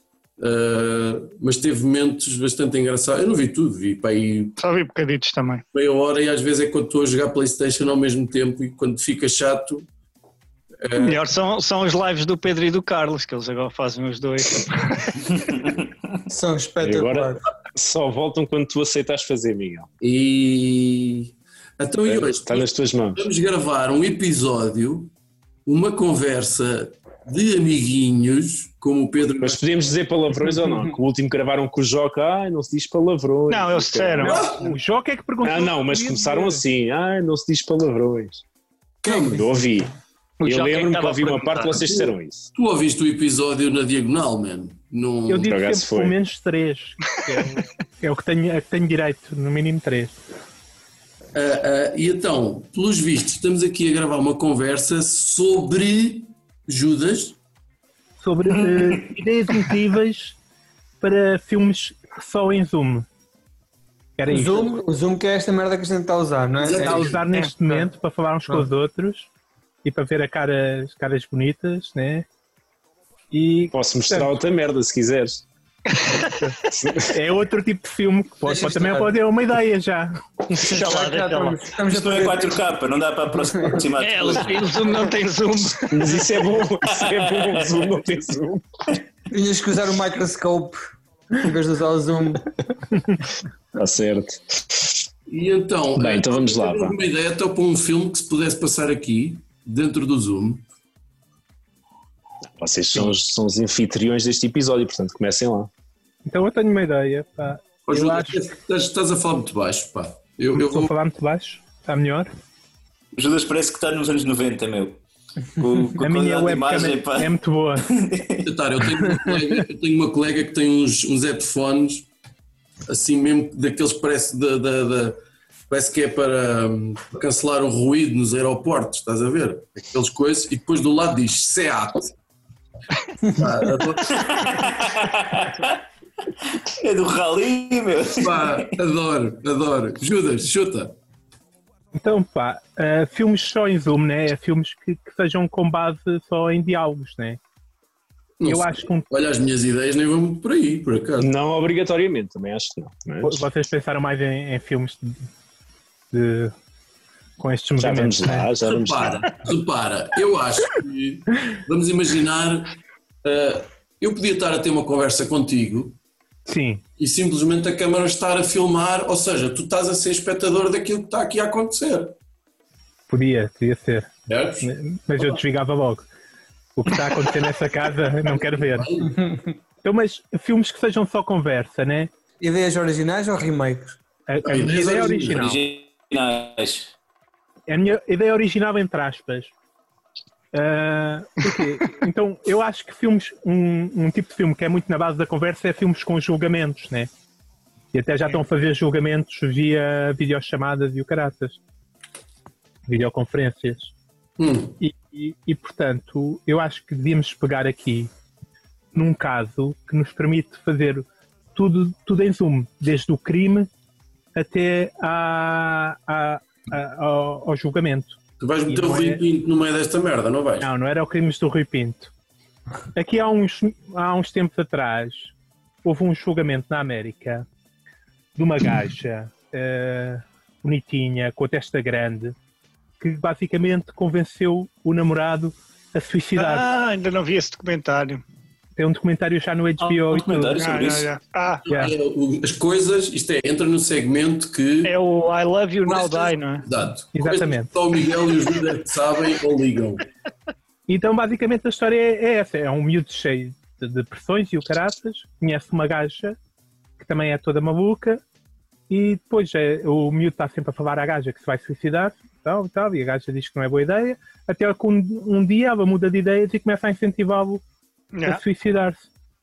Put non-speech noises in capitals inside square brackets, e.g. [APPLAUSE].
Ah, mas teve momentos bastante engraçados. Eu não vi tudo, vi para aí Só vi bocaditos também. meia hora e às vezes é quando estou a jogar Playstation ao mesmo tempo e quando fica chato. Melhor são, são os lives do Pedro e do Carlos, que eles agora fazem os dois. São E espetaculares. agora só voltam quando tu aceitas fazer, Miguel. E então e hoje É, tá Está nas tuas mãos. vamos gravar um episódio uma conversa de amiguinhos, como o Pedro. Mas podíamos dizer palavrões ou não? Que o último gravaram com o Joca, ai, não se diz palavrões. Não, eles disseram. O Joca é que perguntou. Ah, não, mas Podia começaram dizer. assim, ai, não se diz palavrões. Quem? Eu ouvi. O Eu Joca é que lembro-me que estava a ouvi uma parte perguntar. vocês disseram isso. Tu ouviste o episódio na diagonal, man? Não... Eu digo Por acaso sempre foi. pelo menos três. que é, o- é o que tenho, é que tenho direito, no mínimo três. Ah, ah, e então, pelos vistos, estamos aqui a gravar uma conversa sobre Judas. Sobre [LAUGHS] eh, ideias incríveis para filmes só em zoom. Era O isso. Zoom, o Zoom que é esta merda que a gente está a usar, não é? Já está a É- usar neste é, momento para falar uns com os outros e para ver a cara, as caras bonitas, né? E Posso mostrar Certo. outra merda se quiseres. é outro tipo de filme que pode, Deixa pode- também estar. pode ter uma ideia já. [LAUGHS] Deixa lá, Tá, Já deixa lá. estamos, estamos a Isto não é fazer 4K, não dá para [LAUGHS] aproximar. É, eles têm zoom, não tem zoom. Mas isso é bom, isso é bom. Zoom não tem [LAUGHS] zoom. Tinhas que usar o microscope em vez de usar o zoom. Está Tá certo. E então. Bem, ah, então vamos lá, eu vá. tive Uma ideia até para um filme que se pudesse passar aqui, dentro do Zoom. Vocês são, os- são os anfitriões deste episódio, portanto comecem lá. Então eu tenho uma ideia. Pá. Ó, Oh, Eu Judas, acho- estás, estás a falar muito baixo, pá. Eu, eu Estou a vou. falar muito baixo, está melhor. Judas parece que está nos anos 90, meu. Com, com a minha qualidade de webcam imagem, é- pá. é muito boa. tentar. Eu tenho uma colega, eu tenho uma colega que tem uns, uns headphones, assim mesmo, daqueles que parece, da, da- da- parece que é para hum, cancelar o ruído nos aeroportos, estás a ver? Aquelas coisas, e depois do lado diz SEAT. Pá, adoro, É do rally, meu. pá, adoro, adoro. Judas, chuta. Então, pá, eh, filmes só em zoom, né? É filmes que, que sejam com base só em diálogos, né? Não eu sei. acho que um- Olha, as minhas ideias nem vão por aí, por acaso. Não obrigatoriamente, também acho que não. é? mas vocês pensaram mais em, em filmes de, de- com estes já vamos movimentos. né? lá, já vamos lá. Repara, repara, eu acho que vamos imaginar. ah, eu podia estar a ter uma conversa contigo Sim, e simplesmente a câmara estar a filmar, ou seja, tu estás a ser espectador daquilo que está aqui a acontecer. podia, podia ser. Percebes? Mas eu desligava logo. O que está a acontecer nessa casa, eu não quero ver. Então, mas filmes que sejam só conversa, né? Ideias originais ou remakes? A, a minha Ideias ideia é originais. original. Originais. É a minha ideia original, entre aspas. Ah, porquê? então, eu acho que filmes, um, um tipo de filme que é muito na base da conversa é filmes com julgamentos, né? E até já estão a fazer julgamentos via videochamadas e o caraças. Videoconferências. Hum, E, e- e, portanto, eu acho que devíamos pegar aqui num caso que nos permite fazer tudo, tudo em zoom, desde o crime até à- à- à- ao, ao julgamento. tu vais meter E o não é- Rui Pinto no meio desta merda, não vais? Não, não era o crimes do Rui Pinto. Aqui há uns, há uns tempos atrás houve um julgamento na América de uma gaja eh, bonitinha, com a testa grande, que basicamente convenceu o namorado a suicidar. Ah, ainda não vi esse documentário. Tem um documentário já no HBO um e documentário? tudo. sobre Ah, já, isso? já. Ah, Yeah. É, o- As coisas, isto é, entra no segmento que. é o I Love You Now Die, não [LAUGHS] é? Exato. Coisas Exatamente. que Só o Miguel e os Judas que sabem ou ligam. Então, basicamente, a história é, é essa. É um miúdo cheio de depressões e o caraças. Conhece uma gaja que também é toda maluca. E depois é, o miúdo está sempre a falar à gaja que se vai suicidar tal, e tal, e a gaja diz que não é boa ideia. Até que um, um dia ela muda de ideias e começa a incentivá-lo a É. Yeah. suicidar-se.